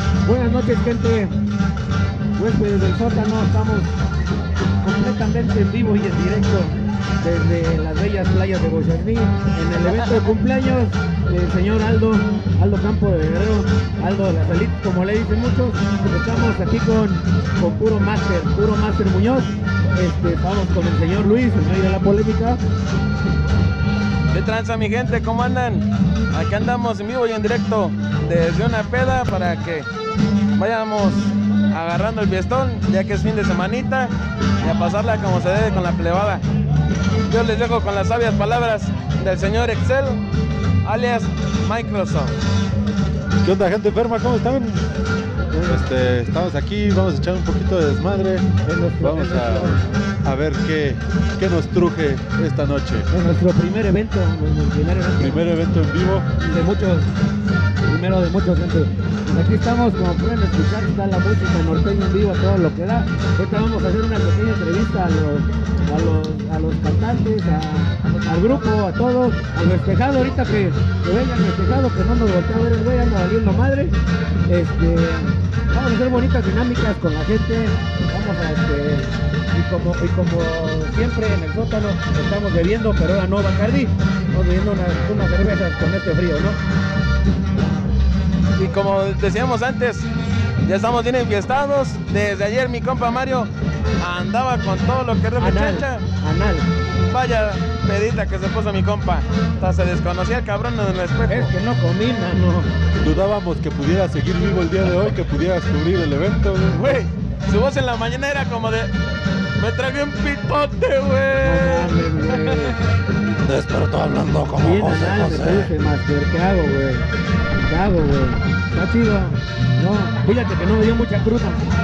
Buenas noches, gente. Huéspedes del sótano, estamos completamente en vivo y en directo desde las bellas playas de Boyacní en el evento de cumpleaños del señor Aldo, Aldo Campo de Guerrero, Aldo de la Salid, como le dicen muchos. Estamos aquí con, con Puro Master, Puro Master Muñoz. Este, estamos con el señor Luis, el rey de la polémica. ¿Qué tranza mi gente? ¿Cómo andan? Aquí andamos en vivo y en directo desde una peda para que vayamos agarrando el fiestón, ya que es fin de semanita, y a pasarla como se debe con la plebada. Yo les dejo con las sabias palabras del señor Excel, alias Microsoft. ¿Qué onda gente enferma? ¿Cómo están? Este, estamos aquí, vamos a echar un poquito de desmadre. Es nuestro- Vamos es a, a ver qué, qué nos truje esta noche. Es nuestro primer evento, nuestro primer evento. Primer evento en vivo. de muchos, primero de muchos gente. Pues aquí estamos, como pueden escuchar, está la música norteña en vivo, todo lo que da. Ahorita vamos a hacer una pequeña entrevista a los, a los, a los cantantes, a- al grupo, a todos, al festejado, ahorita que, que venga el festejado, que no nos voltea a ver el güey, anda valiendo madre. Este, vamos a hacer bonitas dinámicas con la gente, vamos a este, y como, y como siempre en el sótano estamos bebiendo, pero ahora no Bacardi, estamos bebiendo unas, unas cervezas con este frío, ¿no? Y como decíamos antes, ya estamos bien enfiestados. Desde ayer mi compa Mario andaba con todo lo que es de Anal, muchacha. anal. Vaya pedita que se puso mi compa. Hasta se desconocía el cabrón en el espejo. Es que no comí, mano. Dudábamos que pudiera seguir vivo el día de hoy, que pudieras cubrir el evento. güey. Güey, su voz en la mañana era como de. Me tragué un pitote, güey. No mames, güey. Despertó hablando como Bien José anal me José. puse, Master. ¿Qué hago, güey? ¿Qué hago, güey? Está chido. No, fíjate que no me dio mucha cruda.